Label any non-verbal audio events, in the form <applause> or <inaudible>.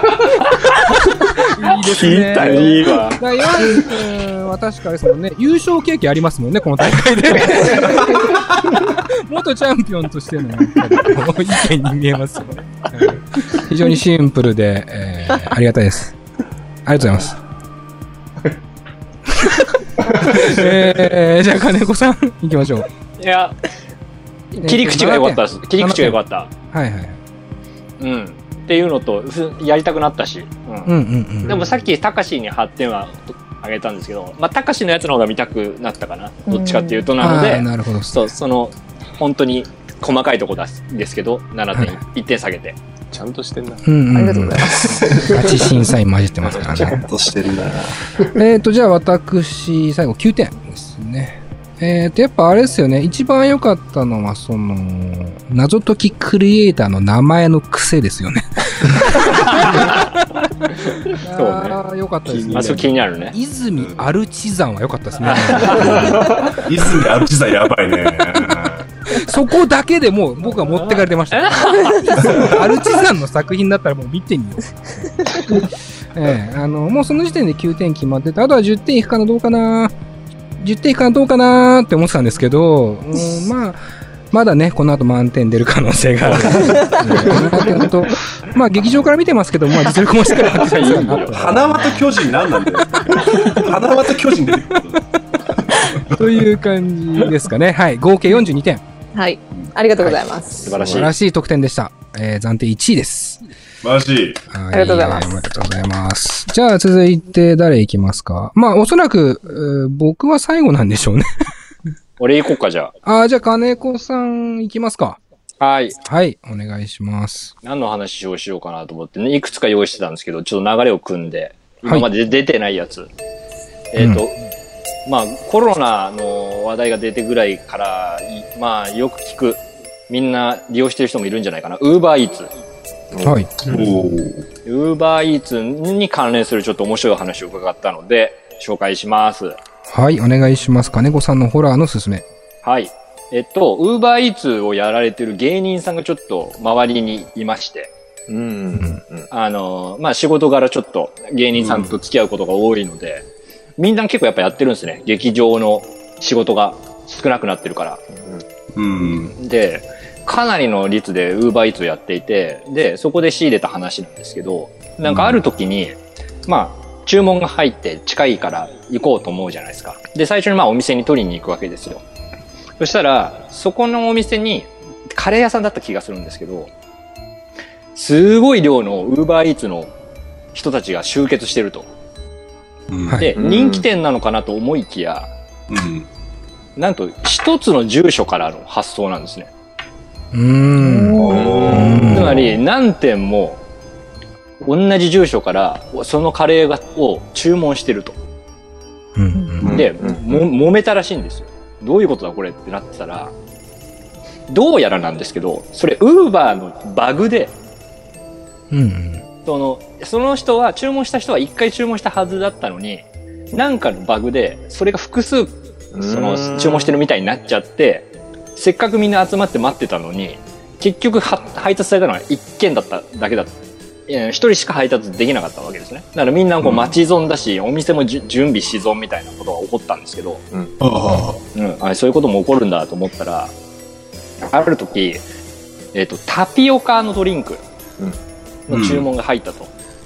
いいですね。いいわ。だからイワッティは確かですもんね、優勝経験ありますもんね、この大会 <laughs> で。元チャンピオンとしての、やっぱりこう意見に見えますよね。うん非常にシンプルで、えーありがたいです。ありがとうござい <laughs> ます。えー、じゃあ金子さん、行きましょう。いや、切り口が良かったです。切り口が良かった。はいはい。うん。っていうのと、ふやりたくなったし。うんうんうんうん。でもさっき、たかしに発展はあげたんですけど、まあ、たかしのやつの方が見たくなったかな。どっちかっていうと、なのあでー、なるほど。そう、その、本当に細かいとこですですけど、7点、1点下げて。ちゃんとしてんな。うんうん、うん。ありがとうございます。ガチ審査員混じってますからね。としてるな。 <laughs> えーと、じゃあ私、最後9点ですね。えーと、やっぱあれですよね。一番良かったのは、その、謎解きクリエイターの名前の癖です <laughs> よね。ねそう良かったですねあ、。そこ気になるね。泉アルチザンは良かった <laughs> ですね。泉アルチザやばいね。そこだけでもう僕は持ってかれてました。 <laughs> アルチザンの作品だったらもう見てみよう。 <laughs> ええあの、もうその時点で9点決まってて、あとは10点いくかなどうかな10点いくかなどうかなって思ってたんですけど、うん、まあ、まだね、この後満点出る可能性があ <laughs> る。うん満点と、まあ劇場から見てますけど、まあ実力もしっかり発揮され <laughs> てたなと。花輪と巨人何なんだよ。花輪と巨人出てくる。という感じですかね。はい。合計42点。はい。ありがとうございます。素晴ら素しい晴。らしい得点でした。えー、暫定1位です。マジ。あありがとうございますおめでとうございます。じゃあ続いて誰いきますかまあおそらく、えー僕は最後なんでしょうね。 <laughs> 俺行こうか、じゃあーじゃあ金子さんいきますか。あ。はい。はい、お願いします。何の話をしようかなと思ってね、いくつか用意してたんですけど、ちょっと流れを組んで、今まで出てないやつ。えっ、と、まあ、コロナの話題が出てぐらいから、いまあ、よく聞く、みんな利用してる人もいるんじゃないかな。ウーバーイーツ。はい。おウーバーイーツに関連するちょっと面白い話を伺ったので、紹介します。はい、お願いします。金子さんのホラーのすすめ。はい。えっと、ウーバーイーツをやられてる芸人さんがちょっと周りにいまして、うん。あの、まあ、仕事柄ちょっと芸人さんと付き合うことが多いので、みんな結構やっぱやってるんですね。劇場の仕事が少なくなってるから。うん。で、かなりの率で UberEats をやっていて、で、そこで仕入れた話なんですけど、なんかある時に、まあ、注文が入って近いから行こうと思うじゃないですか。で、最初にまあお店に取りに行くわけですよ。そしたら、そこのお店に、カレー屋さんだった気がするんですけど、すごい量の UberEats の人たちが集結してると。うんはいで、うん人気店なのかなと思いきや、うん。なんと一つの住所からの発想なんですね。うーん。うんつまり何店も同じ住所からそのカレーがを注文してると。うんうん。で、うんも揉めたらしいんですよ。どういうことだこれってなってたら、どうやらなんですけど、それウーバーのバグで、うんその、その人は、注文した人は一回注文したはずだったのに、なんかのバグで、それが複数、その、注文してるみたいになっちゃって、せっかくみんな集まって待ってたのに、結局は配達されたのは一件だっただけだった。いや一人しか配達できなかったわけですね。だからみんなこう待ち損だし、お店もじゅ準備し損みたいなことが起こったんですけど、あうん、あそういうことも起こるんだと思ったらある時、えっとタピオカのドリンクの注文が入ったと、